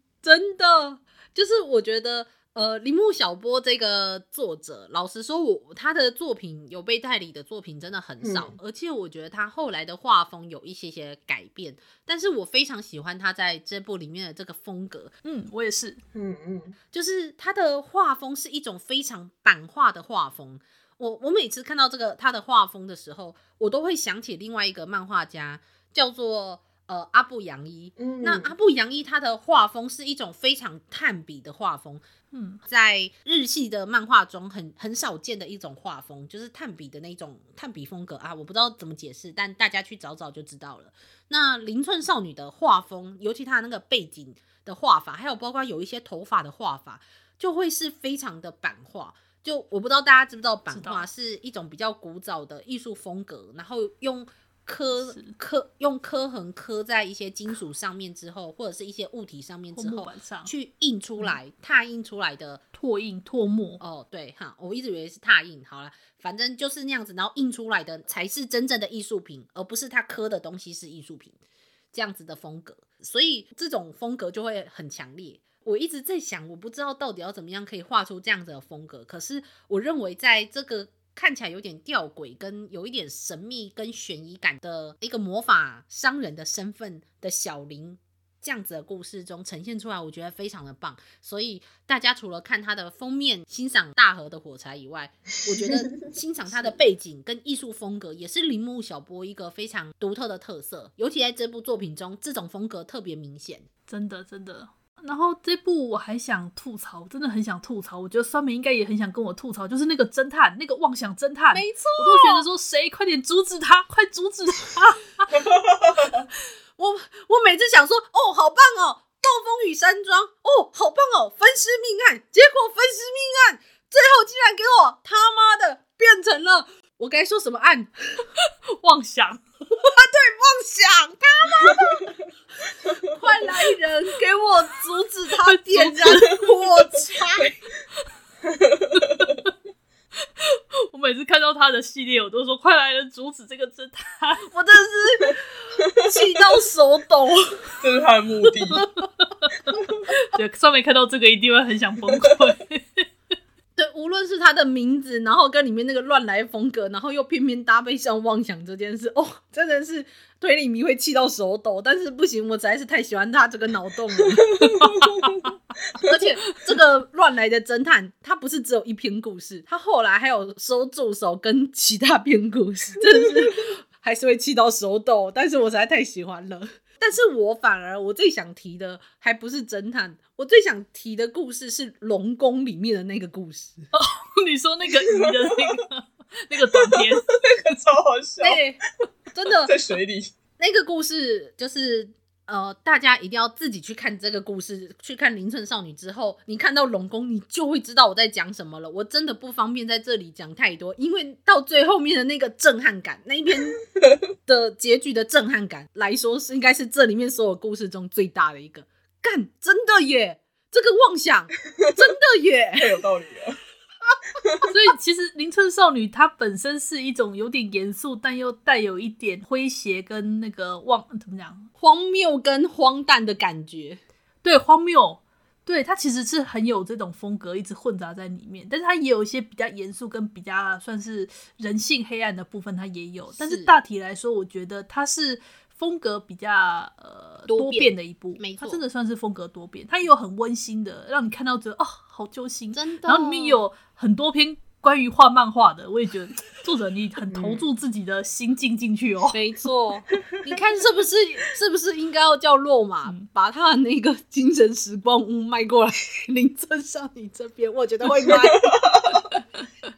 真的，就是我觉得，呃，铃木小波这个作者，老实说我，他的作品有被代理的作品真的很少，嗯而且我觉得他后来的画风有一些些改变，但是我非常喜欢他在这部里面的这个风格，嗯，我也是，嗯嗯，就是他的画风是一种非常版画的画风。我我每次看到这个他的画风的时候，我都会想起另外一个漫画家，叫做呃阿布洋一。嗯那阿布洋一他的画风是一种非常炭笔的画风，嗯，在日系的漫画中很很少见的一种画风，就是炭笔的那种炭笔风格啊，我不知道怎么解释，但大家去找找就知道了。那邻村少女的画风，尤其她那个背景的画法，还有包括有一些头发的画法，就会是非常的版画。就我不知道大家知不知道，版知道画是一种比较古早的艺术风格，然后用刻是刻用刻痕刻在一些金属上面之后，或者是一些物体上面或之木后，板上嗯去印出来、拓印出来的拓印拓墨，哦，对哈，我一直以为是拓印，好了，反正就是那样子，然后印出来的才是真正的艺术品，而不是它刻的东西是艺术品，这样子的风格，所以这种风格就会很强烈。我一直在想，我不知道到底要怎么样可以画出这样子的风格，可是我认为在这个。看起来有点吊诡，跟有一点神秘跟悬疑感的一个魔法商人的身份的小林这样子的故事中呈现出来，我觉得非常的棒。所以大家除了看它的封面欣赏大河的火柴以外，我觉 得欣赏它的背景跟艺术风格也是铃木小波一个非常独特的特色，尤其在这部作品中，这种风格特别明显。真的真的。然后这部我还想吐槽，真的很想吐槽。我觉得酸梅应该也很想跟我吐槽，就是那个侦探，那个妄想侦探，没错，我都觉得说谁快点阻止他，快阻止他！我我每次想说，哦，好棒哦，暴风雨山庄，哦，好棒哦，分尸命案，结果分尸命案最后竟然给我他妈的变成了我该说什么案？ 妄想，梦想，他妈的！ 快来人，给我阻止他点燃火柴！ 我每次看到他的系列，我都说快来人阻止这个侦探。我真的是，气到手抖。这是他的目的。对，上面看到这个一定会很想崩溃。 对，无论是他的名字，然后跟里面那个乱来风格，然后又偏偏搭配像妄想这件事，哦，真的是推理迷会气到手抖。但是不行，我实在是太喜欢他这个脑洞了。 而且这个乱来的侦探，他不是只有一篇故事，他后来还有收助手跟其他篇故事，真的是还是会气到手抖。哦但是我实在太喜欢了。 但是我反而我最想提的还不是侦探，我最想提的故事是《龙宫》里面的那个故事。你说那个鱼的那个 那个短片，超好笑， 对，真的在水里。那个故事就是呃，大家一定要自己去看这个故事，去看《邻村少女》之后，你看到龙宫，你就会知道我在讲什么了。我真的不方便在这里讲太多，因为到最后面的那个震撼感，那一篇的结局的震撼感来说，是应该是这里面所有故事中最大的一个。干，真的耶！这个妄想真的耶， 太有道理了。所以其实《邻村少女》它本身是一种有点严肃，但又带有一点诙谐跟那个忘怎么讲？荒谬跟荒诞的感觉。对，荒谬。对，它其实是很有这种风格，一直混杂在里面。但是它也有一些比较严肃跟比较算是人性黑暗的部分，它也有。但是是大体来说，我觉得它是风格比较呃多多变变的一部，没它错真的算是风格多变。它也有很温馨的，让你看到觉得哦，好揪心，真的然后里面有很多篇关于画漫画的，我也觉得作者你很投注自己的心境进去哦。 没错，你看是不是是不是应该要叫落马、把他的那个精神时光屋卖过来林村少女这边？我觉得会卖。